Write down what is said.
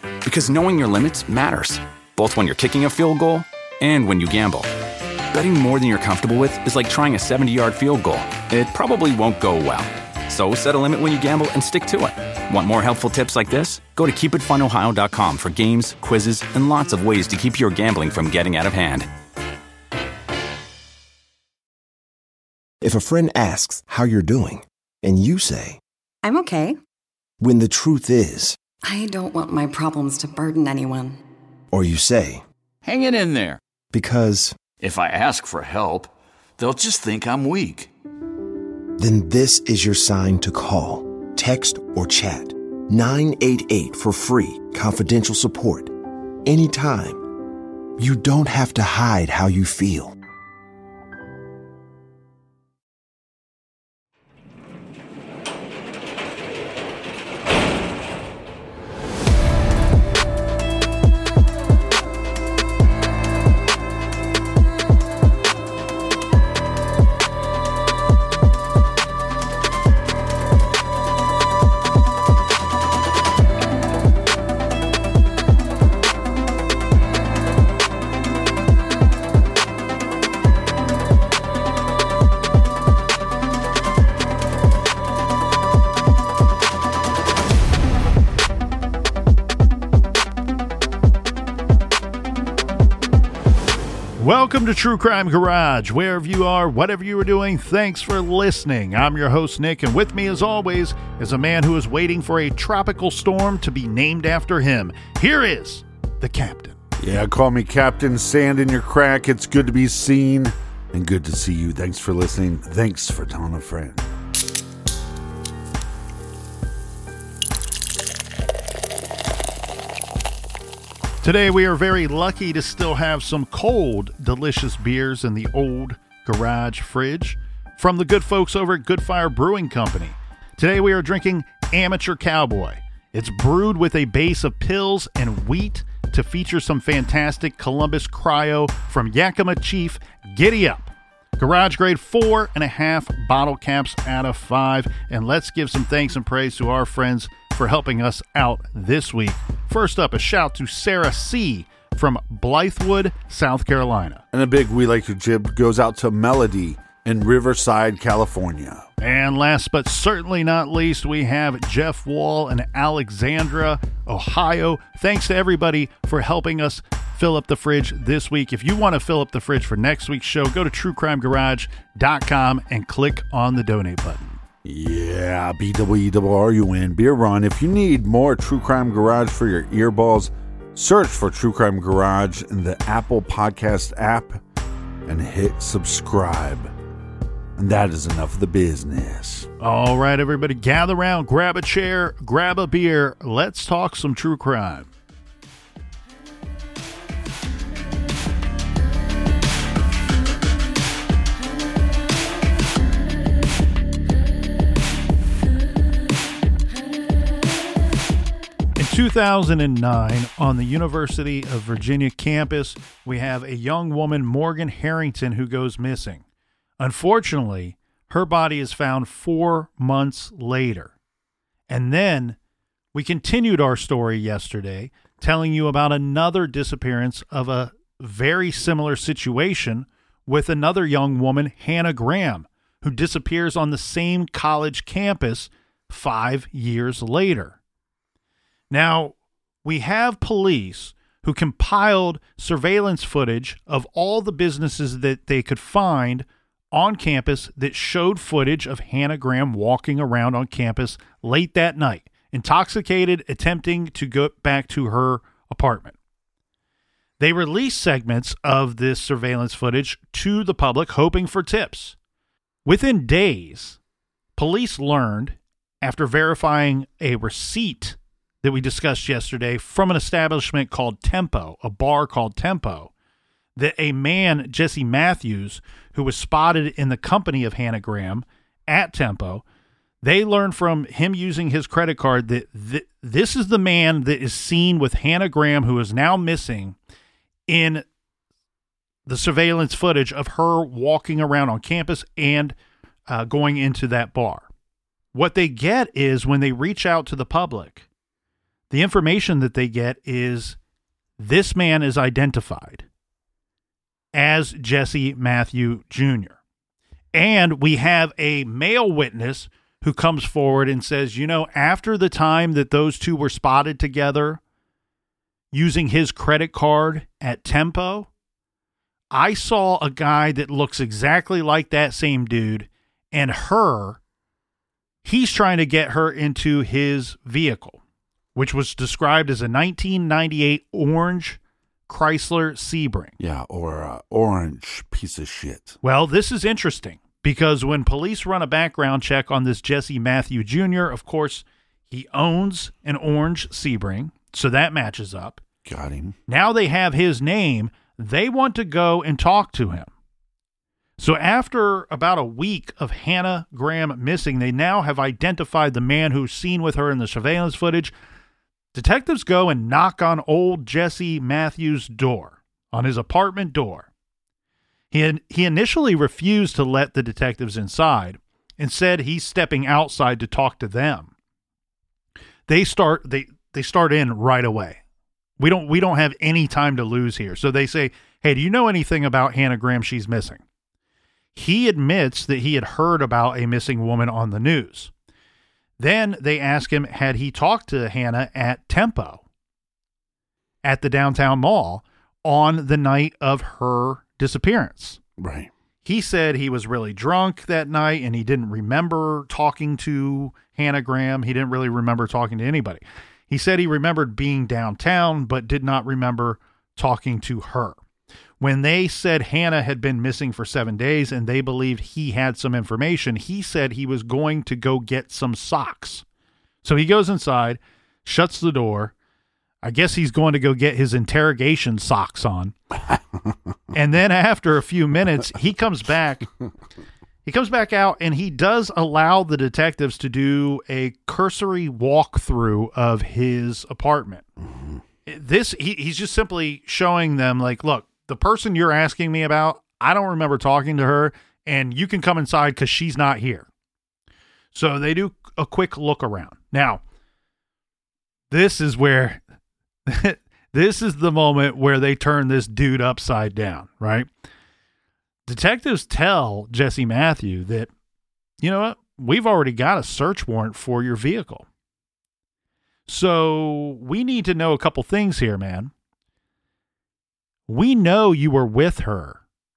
Because knowing your limits matters, both when you're kicking a field goal and when you gamble. Betting more than you're comfortable with is like trying a 70 yard field goal. It probably won't go well. So set a limit when you gamble and stick to it. Want more helpful tips like this? Go to keepitfunohio.com for games, quizzes, and lots of ways to keep your gambling from getting out of hand. If a friend asks how you're doing, and you say, I'm okay. when the truth is, I don't want my problems to burden anyone. or you say, Hang it in there. because, If I ask for help, they'll just think I'm weak. then this is your sign to call, text, or chat 988 for free, confidential support. Anytime. You don't have to hide how you feel. To True Crime Garage. Wherever you are, whatever you are doing, thanks for listening. I'm your host, Nick, and with me, as always, is a man who is waiting for a tropical storm to be named after him. Here is the captain. Yeah, call me Captain Sand in your crack. It's good to be seen and good to see you. Thanks for listening. Thanks for telling a friend. Today, we are very lucky to still have some cold, delicious beers in the old garage fridge from the good folks over at Goodfire Brewing Company. Today, we are drinking Amateur Cowboy. It's brewed with a base of pils and wheat to feature some fantastic Columbus cryo from Yakima Chief Giddy Up. Garage grade four and a half bottle caps out of five. And let's give some thanks and praise to our friends for helping us out this week. First up, a shout to Sarah C. from Blythewood, South Carolina. And a big We Like Your Jib goes out to Melody in Riverside, California. And last but certainly not least, we have Jeff Wall in Alexandria, Ohio. Thanks to everybody for helping us fill up the fridge this week. If you want to fill up the fridge for next week's show, go to truecrimegarage.com and click on the donate button. Yeah, B-W-E-R-U-N, Beer Run. If you need more True Crime Garage for your earballs, search for True Crime Garage in the Apple Podcast app and hit subscribe. And that is enough of the business. All right, everybody, gather around, grab a chair, grab a beer. Let's talk some true crime. 2009, on the University of Virginia campus, we have a young woman, Morgan Harrington, who goes missing. Unfortunately, her body is found four months later. And then we continued our story yesterday, telling you about another disappearance of a very similar situation with another young woman, Hannah Graham, who disappears on the same college campus five years later. Now, we have police who compiled surveillance footage of all the businesses that they could find on campus that showed footage of Hannah Graham walking around on campus late that night, intoxicated, attempting to go back to her apartment. They released segments of this surveillance footage to the public, hoping for tips. Within days, police learned, after verifying a receipt that we discussed yesterday from an establishment called Tempo, a bar called Tempo, that a man, Jesse Matthews, who was spotted in the company of Hannah Graham at Tempo, they learned from him using his credit card that th- this is the man that is seen with Hannah Graham, who is now missing in the surveillance footage of her walking around on campus and uh, going into that bar. What they get is when they reach out to the public, the information that they get is this man is identified as Jesse Matthew Jr. And we have a male witness who comes forward and says, you know, after the time that those two were spotted together using his credit card at Tempo, I saw a guy that looks exactly like that same dude and her. He's trying to get her into his vehicle, which was described as a 1998 orange Chrysler Sebring. Yeah, or a orange piece of shit. Well, this is interesting because when police run a background check on this Jesse Matthew Jr., of course, he owns an orange Sebring, so that matches up. Got him. Now they have his name. They want to go and talk to him. So after about a week of Hannah Graham missing, they now have identified the man who's seen with her in the surveillance footage. Detectives go and knock on old Jesse Matthews' door, on his apartment door. He, he initially refused to let the detectives inside and said he's stepping outside to talk to them. They start they they start in right away. We don't we don't have any time to lose here. So they say, "Hey, do you know anything about Hannah Graham? She's missing." He admits that he had heard about a missing woman on the news. Then they ask him, had he talked to Hannah at Tempo at the downtown mall on the night of her disappearance? Right. He said he was really drunk that night and he didn't remember talking to Hannah Graham. He didn't really remember talking to anybody. He said he remembered being downtown, but did not remember talking to her. When they said Hannah had been missing for seven days and they believed he had some information, he said he was going to go get some socks. So he goes inside, shuts the door. I guess he's going to go get his interrogation socks on. and then after a few minutes, he comes back. He comes back out and he does allow the detectives to do a cursory walkthrough of his apartment. Mm-hmm. This he, he's just simply showing them like, look, the person you're asking me about, I don't remember talking to her, and you can come inside because she's not here. So they do a quick look around. Now, this is where this is the moment where they turn this dude upside down, right? Detectives tell Jesse Matthew that, you know what, we've already got a search warrant for your vehicle. So we need to know a couple things here, man. We know you were with her